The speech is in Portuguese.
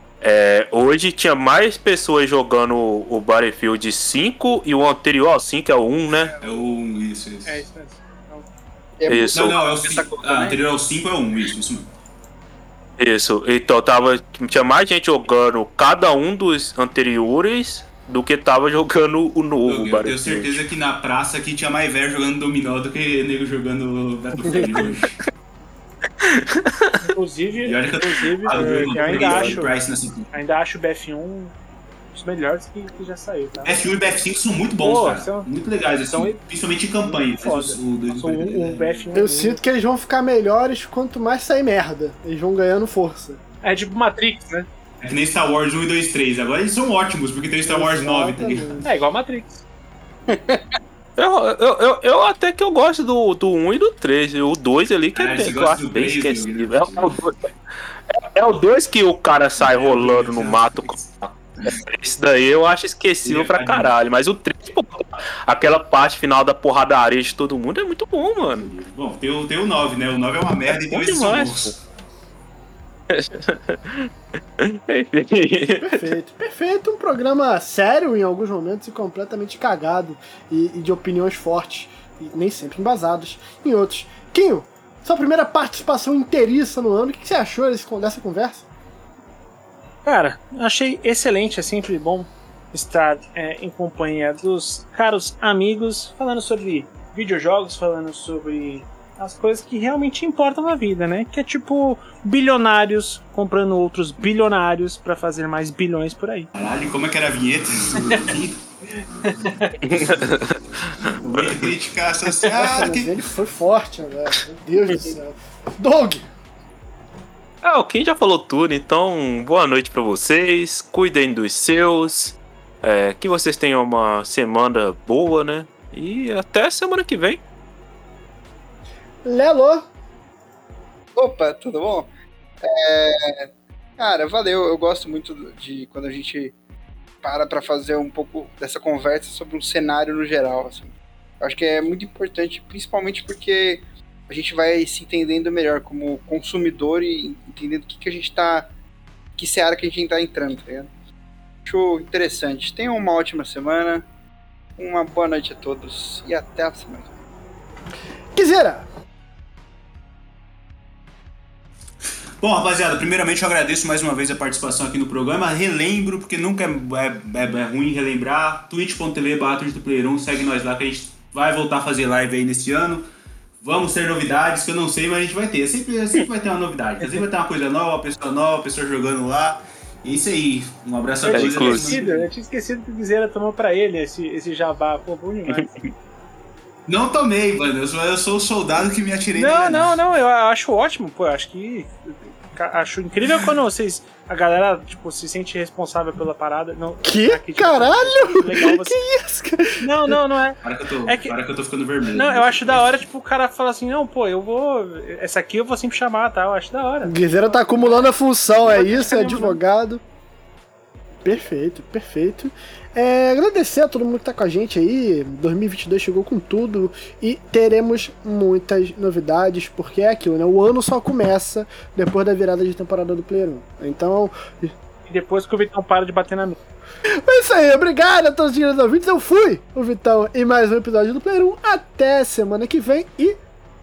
É, hoje tinha mais pessoas jogando o o Battlefield 5 e o anterior ao 5 é o 1, né? É o. Isso, isso. É isso. É muito- Isso. Não, não, é o Essa 5. conta, Ah, anterior ao 5 é o 1, isso, isso mesmo. Isso. Então tava. Tinha mais gente jogando cada um dos anteriores do que tava jogando o novo Eu, eu tenho certeza que na praça aqui tinha mais velho jogando dominó do que nego jogando Battlefield hoje. Inclusive, inclusive Ah, eu, eu eu ainda acho, ainda acho o BF1 um dos melhores que, que já saiu, tá? F1 e BF5 são muito bons, Pô, cara. são- muito legais, assim, são- principalmente em campanha. O- o um BF1. Eu sinto que eles vão ficar melhores quanto mais sair merda. Eles vão ganhando força. É tipo Matrix, né? É que nem Star Wars 1 e 2 3. Agora eles são ótimos, porque tem Star Wars 9, tá ligado? É igual Matrix. Eu, eu, eu, eu até que eu gosto do, do 1 e do 3. E o 2 ali que, Ah, é, bem, gosta acho do bem 3, esquecível. É, o dois- é- é o 2 que o cara sai rolando no mato. Esse daí eu acho esquecível pra caralho. Mas o 3, pô, aquela parte final da porradaria de todo mundo é muito bom, mano. Bom, tem o, tem o 9, né? O 9 é uma merda, são demais, bons. Perfeito, perfeito. Um programa sério em alguns momentos e completamente cagado. E, e de opiniões fortes. E nem sempre embasadas em outros. Quinho, sua primeira participação inteiriça no ano. O que você achou dessa conversa? Cara, achei excelente, é sempre bom estar é, em companhia dos caros amigos, falando sobre videojogos, falando sobre as coisas que realmente importam na vida, né? Que é tipo bilionários comprando outros bilionários pra fazer mais bilhões por aí. Caralho, como é que era a vinheta? Crítica. Nossa, mas ele foi forte agora. Meu Deus do céu. Doug! Ah, o Kim já falou tudo, então boa noite pra vocês. Cuidem dos seus. É, que vocês tenham uma semana boa, né? E até semana que vem. Lelo, Opa, tudo bom? É, Cara, valeu. Eu gosto muito de quando a gente para pra fazer um pouco dessa conversa sobre um cenário no geral. Assim. Acho que é muito importante, principalmente porque a gente vai se entendendo melhor como consumidor e entendendo o que, que a gente tá. que seara que a gente tá entrando, tá ligado? Acho interessante. Tenham uma ótima semana. Uma boa noite a todos e até a semana. Kizera, Bom, rapaziada, primeiramente eu agradeço mais uma vez a participação aqui no programa. Relembro, porque nunca é, é, é- é ruim relembrar. twitch.tv barra Twitch do Player 1, segue nós lá que a gente vai voltar a fazer live aí nesse ano. Vamos ter novidades que eu não sei, mas a gente vai ter. Sempre, sempre vai ter uma novidade. Sempre vai ter uma coisa nova, uma pessoa nova, pessoa jogando lá. E é isso aí. Um abraço a Eu É, tinha todos. inclusive. esquecido, eu tinha esquecido que o Guizeira tomou pra ele esse, esse jabá. Pô, bom demais. Não tomei, mano. Eu sou, eu sou o soldado que me atirei Não, não, não, eu acho ótimo, pô, eu acho que. Acho incrível quando vocês. A galera, tipo, se sente responsável pela parada. Não, que? aqui, tipo, Caralho! Legal você. Que isso, cara? Não, não, não é. Para que eu tô, É que- para que eu tô ficando vermelho. Não, eu acho da hora, tipo, o cara fala assim, não, pô, eu vou. Essa aqui eu vou sempre chamar, tá? Eu acho da hora. Guizeira tá acumulando a função, é isso? É advogado. Perfeito, perfeito. É, agradecer a todo mundo que tá com a gente aí. 2022 chegou com tudo e teremos muitas novidades, porque é aquilo, né? O ano só começa depois da virada de temporada do Player 1. Então, E depois que o Vitão para de bater na mesa. é isso aí. Obrigado a todos os queridos ouvintes. Eu fui o Vitão em mais um episódio do Player 1. Até semana que vem e.